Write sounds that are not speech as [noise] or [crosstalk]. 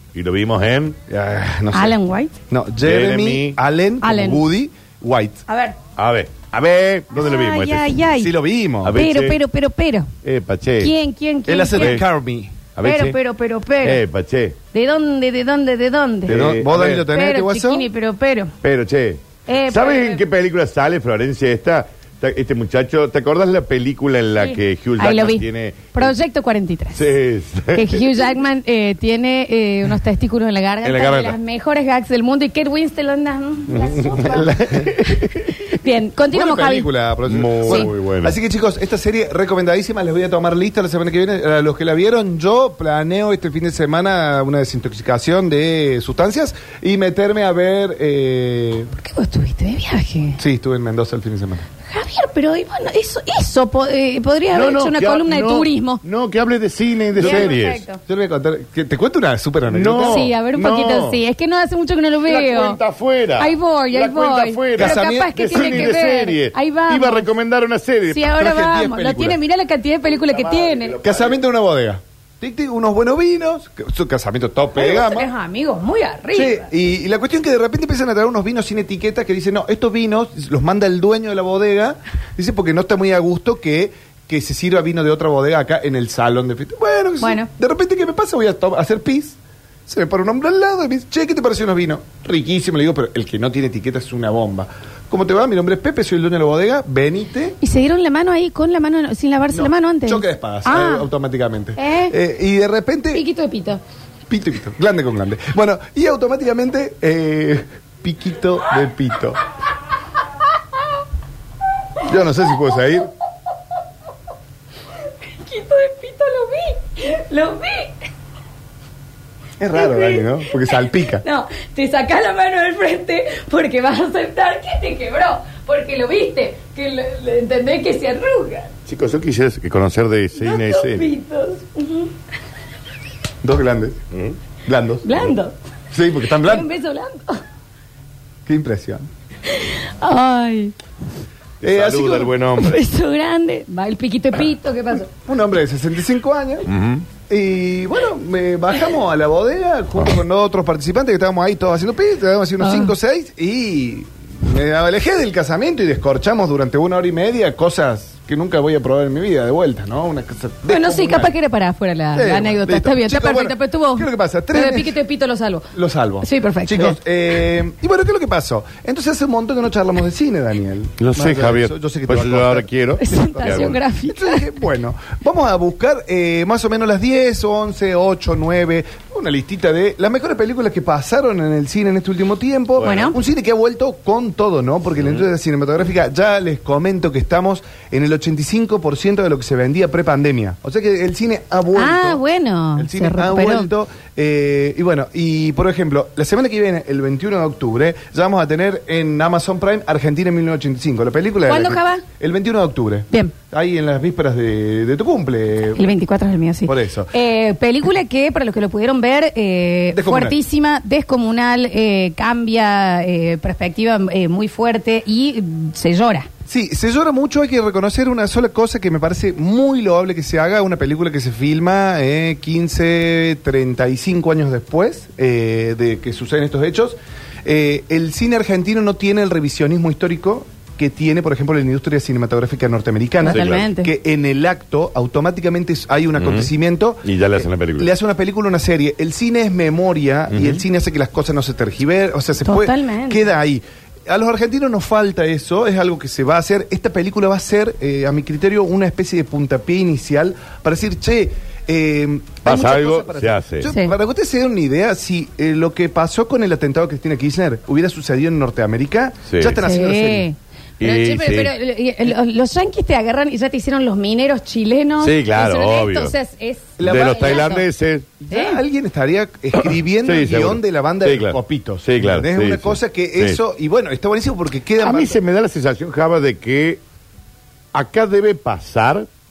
Y lo vimos en... Ah, no sé. Alan White. No, Jeremy, Jeremy Allen, como Allen. Woody White. A ver. A ver, a ver, ¿dónde lo vimos? Ay, este? ay, ay. Sí, lo vimos. A ver, pero, che. pero, pero, pero. Epa, che. ¿Quién, quién, quién? Él hace de quién? Carmi. A ver, Pero, che. pero, pero, pero. Epa, che. ¿De dónde, de dónde, de dónde? ¿De dónde? Eh, ¿Vos, a Dani, ver. lo tenés, este pero, guaso? chiquini, pero, pero. Pero, che. Eh, ¿Sabes pero- en qué película sale Florencia esta? Ta- Este muchacho, ¿te acordás la película en la Sí. que Hugh Ahí lo Jackman vi. eh, tiene... Proyecto 43. Sí, sí. [laughs] Que Hugh Jackman eh, tiene eh, unos testículos en la garganta. En la garganta. de Las mejores gags del mundo. Y Kate Winslet anda. mm, la [laughs] [laughs] sopa. Bien, continuamos, Buena Javi. película, profesor. Muy Bueno, buena. Así que chicos, esta serie recomendadísima, les voy a tomar lista la semana que viene. A los que la vieron, yo planeo este fin de semana una desintoxicación de sustancias y meterme a ver... eh, ¿Por qué vos estuviste de viaje? Sí, estuve en Mendoza el fin de semana. Javier, pero eh, bueno, eso, eso po- eh, podría haber hecho una que ha- columna de no, turismo. No, que hable de cine y de Bien, series. perfecto. Yo le voy a contar. que- ¿Te cuento una súper anécdota? No, sí, a ver un no. poquito, sí. Es que no hace mucho que no lo La veo. cuenta afuera. Ahí voy, ahí La voy. cuenta afuera. Pero Casamiento capaz que de tiene cine y que de ver. serie. Ahí va. Iba a recomendar una serie. Sí, ahora Traje diez vamos. Lo películas. tiene, mirá la cantidad de películas que tiene. Casamiento en una bodega. Tic, tic, unos buenos vinos. que- Su casamiento tope de Tenemos tres gama. amigos muy arriba. Sí, y, y la cuestión que de repente empiezan a traer unos vinos sin etiqueta que dicen, no, estos vinos los manda el dueño de la bodega. Dice, porque no está muy a gusto que, que se sirva vino de otra bodega acá en el salón de fiesta. Bueno, qué sé yo. Bueno. de repente, ¿qué me pasa? Voy a, to- a hacer pis. Se me para un hombre al lado y me dice, che, ¿qué te pareció unos vinos? Riquísimo, le digo, pero el que no tiene etiqueta es una bomba. ¿Cómo te va? Mi nombre es Pepe, soy el dueño de la bodega, venite. Y se dieron la mano ahí con la mano, sin lavarse la mano antes. Choque de espadas, Ah. eh, automáticamente. ¿Eh? Eh, y de repente. Piquito de pito. Pito y pito. Glande con glande. Bueno, y automáticamente. eh, piquito de pito. Yo no sé si puedo salir. Piquito de pito lo vi. Lo vi. Es raro, Dani, ¿no? Porque salpica. No, te sacás la mano del frente porque vas a aceptar que te quebró. Porque lo viste. Que lo, lo entendés que se arruga. Chicos, yo quisiera conocer de cine y Dos serie. pitos. Dos glandes. Blandos. Blando. Sí, porque están Un blandos. beso blando. Qué impresión. Ay. Te Eh, así saluda como- el buen Un hombre. beso grande. Va el piquito de pito. ¿Qué pasó? Un hombre de 65 años. Y bueno, me bajamos a la bodega junto con otros participantes que estábamos ahí todos haciendo pis, estábamos haciendo Ah. unos 5 o 6 y me alejé del casamiento y descorchamos durante una hora y media cosas que nunca voy a probar en mi vida de vuelta, ¿no? Una cosa Bueno, sí, descomunal. capaz que era para afuera la, Sí, la anécdota. listo. Está bien, está Chicos, perfecta. bueno, pero estuvo. ¿qué es lo que pasa? Pero de Trenes- piquete pito lo salvo. Lo salvo. Sí, perfecto. Chicos, Bien. eh, y bueno, ¿qué es lo que pasó? Entonces hace un montón que no charlamos de cine, Daniel. Lo Más allá sé, de Javier. Pues eso, Yo sé que te Por va a eso yo ahora costar. quiero. Presentación Claro. [laughs] gráfica. Entonces dije, bueno, vamos a buscar eh, más o menos las 10, 11, 8, 9, una listita de las mejores películas que pasaron en el cine en este último tiempo. Bueno. Un cine que ha vuelto con todo, ¿no? Porque la industria cinematográfica, ya les comento que estamos en el 85% de lo que se vendía pre-pandemia. O sea que el cine ha vuelto. Ah, bueno, El cine se ha recuperó. vuelto. eh, y bueno, y por ejemplo, la semana que viene, el 21 de octubre, ya vamos a tener en Amazon Prime Argentina en 1985. La película de la ¿Cuándo que- acaba? El 21 de octubre. Bien. Ahí en las vísperas de, de tu cumple. El 24 es el mío, sí. Por eso. Eh, película que, para los que lo pudieron ver, eh, Descomunal. fuertísima, descomunal, eh, cambia eh, perspectiva eh, muy fuerte y mm, se llora. Sí, se llora mucho, hay que reconocer una sola cosa que me parece muy loable que se haga, una película que se filma eh, 15, 35 años después eh, de que suceden estos hechos. Eh, el cine argentino no tiene el revisionismo histórico que tiene, por ejemplo, la industria cinematográfica norteamericana, Sí, claro. Totalmente. que en el acto automáticamente hay un acontecimiento. Y ya le hacen la película. Le hacen una película, una serie. El cine es memoria y Ujú. el cine hace que las cosas no se tergiver, o sea, se puede- Totalmente. queda ahí. A los argentinos nos falta eso, es algo que se va a hacer. Esta película va a ser, eh, a mi criterio, una especie de puntapié inicial para decir, che, eh, hay Pasa muchas algo, cosas para se hacer. hace. Yo- Sí. Para que ustedes se den una idea, si eh, lo que pasó con el atentado a Cristina Kirchner hubiera sucedido en Norteamérica, Sí. ya están haciendo la Sí. serie. Pero, Y che, pero- sí. pero, eh, eh, los, los yanquis te agarran y ya te hicieron los mineros chilenos. Sí, claro, Hicieron esto, obvio. o sea, es- es La de banda- los tailandeses. Ya Sí. alguien [coughs] estaría escribiendo Sí, el seguro. guión de la banda Sí, de claro. Copitos. Sí, claro. Es Sí, una sí. cosa que Sí. eso, y bueno, está buenísimo porque queda A mí más- se me da la sensación, Java, de que acá debe pasar,